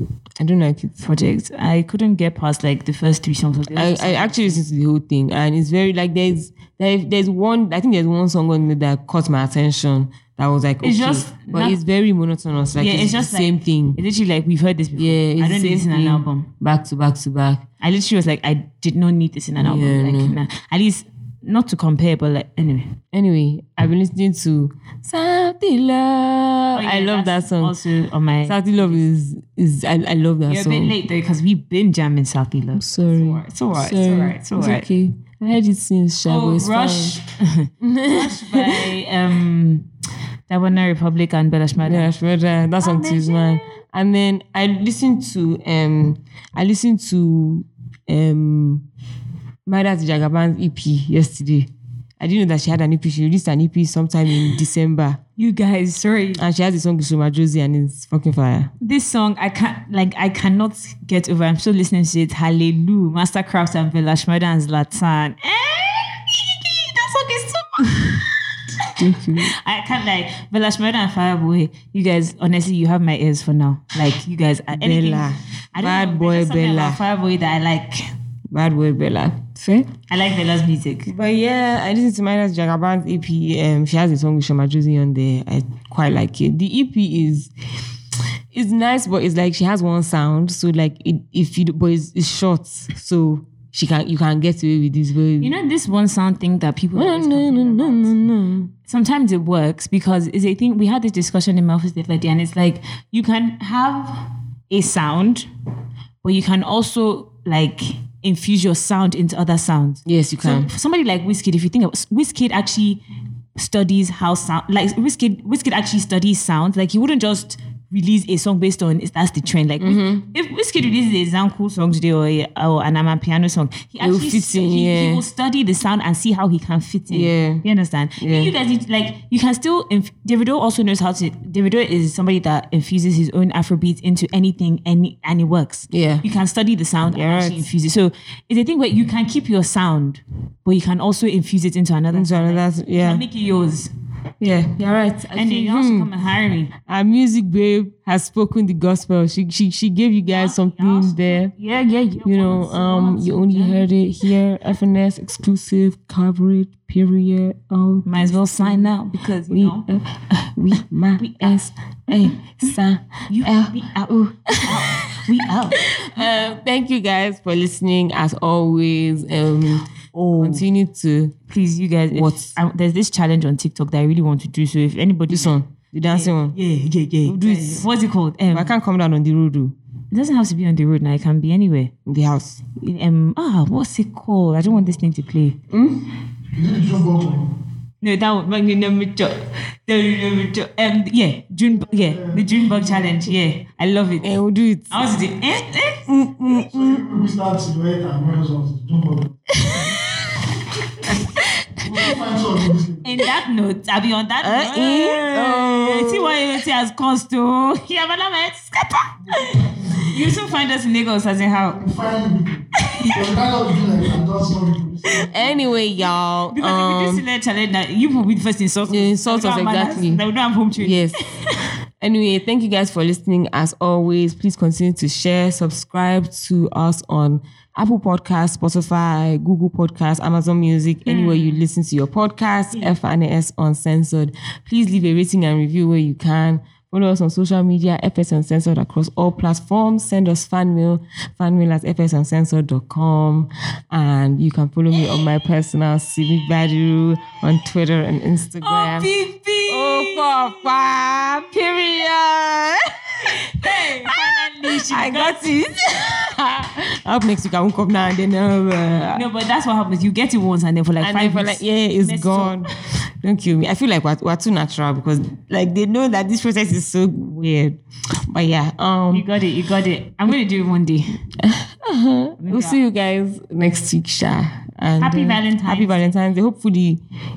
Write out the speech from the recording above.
I don't like it. project. I couldn't get past like the first three songs of the I, I actually listened to the whole thing, and it's very like there's there, there's one I think there's one song on there that caught my attention that was like It's okay, just but not- it's very monotonous. Like Yeah, it's, it's just just the same like- thing. it's literally like we've heard this before. Yeah, it's I don't the need this same in an thing. album. Back to back to back. I literally was like, I did not need this in an album. Yeah, like, no. nah. At least not to compare, but like anyway. Anyway, I've been listening to Something Love. Oh, I yeah, love that that's song. Also on my Something Love is is I, I love that You're a song. bit late though because we've been jamming Southie Love. Sorry. It's alright. It's Sorry. alright. It's alright. It's alright. okay. I heard it since Shabo. Oh, it's Rush, Rush by um, Dabana Republic and Belashmada. Yeah, Shredder. That song is mine. And then I listened to um I listened to um Mada E Jagaban's EP yesterday. I didn't know that she had an EP. She released an EP sometime E in December. You guys, sorry. And she has a song with Shuma Josie and it's fucking fire. This song I can't like I cannot get over. I'm still listening to it. Hallelujah, Mastercraft and Villa Shmurda and Zlatan. Eh, that song is so Thank you. I can't like Bella Shmurda and Fireboy. You guys, honestly, you have my ears for now. Like you guys, are anything, Bella. I don't Bad know, boy there's just something Bella. about Fireboy that I like. Bad boy Bella. Fair? I like Bella's music. But yeah, I listened to Minus Jagaban's EP. Um, she has a song with Shoma Josie on there. I quite like it. The EP is it's nice, but it's like she has one sound. So like it, if you do- but it's, it's short, so she can you can get away with this. But You know this one sound thing that people. no, always no, no, complain no, about? no, no. sometimes it works because it's a thing we had this discussion in my office the other day and it's like you can have a sound but you can also like infuse your sound into other sounds Yes, you so can. somebody like Wizkid, if you think about Wizkid actually studies how sound like Wizkid Wizkid actually studies sounds. Like he wouldn't just release a song based on is that's the trend. Like Mm-hmm. if Wizkid releases a Zanku song today or, oh, a- or an Ama piano song, he will actually fit s- in, he, he yeah. will study the sound and see how he can fit in. Yeah. You understand? Yeah. You guys need, like you can still inf- Davido also knows how to Davido is somebody that infuses his own Afrobeats into anything any and it works. Yeah. You can study the sound and You're actually right. infuse it. So it's a thing where you can keep your sound, but you can also infuse it into another. So another, You can yeah, make it yours. yeah, you're right. I And then think, you also hmm, come and hire me. our music babe has spoken the gospel. She she she gave you guys something also- there. Yeah, yeah, yeah. You know, um, you only heard it here. FNS exclusive coverage. Period. Oh, Might as well sign now because you we know uh, uh, we my s a sa you L- we out. We out. Uh, Thank you guys for listening. As always, um, continue to Please, you guys. if- What? I- there's this challenge on TikTok that I really want to do. So if anybody, this one, the dancing one. yeah, yeah, yeah, do it. yeah. What's it called? Um, I can't come down on the road though, it doesn't have to be on the road. Now it can be anywhere. in the house. Um, ah, what's it called? I don't want this thing to play. No, that one. Magnum number two. Number two. Um, yeah, June. bu- Yeah, the June bug challenge. Yeah, I love it. And we'll do it. I want to do. Eh, eh. We start cigarette and wear something. Don't bother. We'll find something. In that note, I'll be on that Uh, note. eh, oh. See what unity has caused to. Yeah, but I'm a You soon find us in Lagos as in how. We'll find people. Because we cannot be like that. That's not people. Anyway, y'all. Because if um, we do select challenge, now you will be the first insult. Yeah, insult us, exactly. Now we don't have home training. yes. Anyway, thank you guys for listening. As always, please continue to share, subscribe to us on Apple Podcasts, Spotify, Google Podcasts, Amazon Music, anywhere you listen to your podcast, FNS Uncensored. Please leave a rating and review where you can. Follow us on social media, FS Uncensored across all platforms. Send us fan mail, fan mail at fsuncensored.com. And you can follow me on my personal Simi Badu on Twitter and Instagram. Oh, baby. Oh, papa, period. Hey, finally, she I got got it. I hope next week I won't come now and then. Uh, No, but that's what happens. You get it once and then for like and five then for weeks. like, yeah, it's Messed gone. Don't kill me. I feel like we're, we're too natural because like they know that this process is so weird. But yeah, You um, got it, you got it. I'm gonna do it one day. we'll see you guys next week, Sha. And uh, Happy Valentine's Happy Valentine's Day. Hopefully,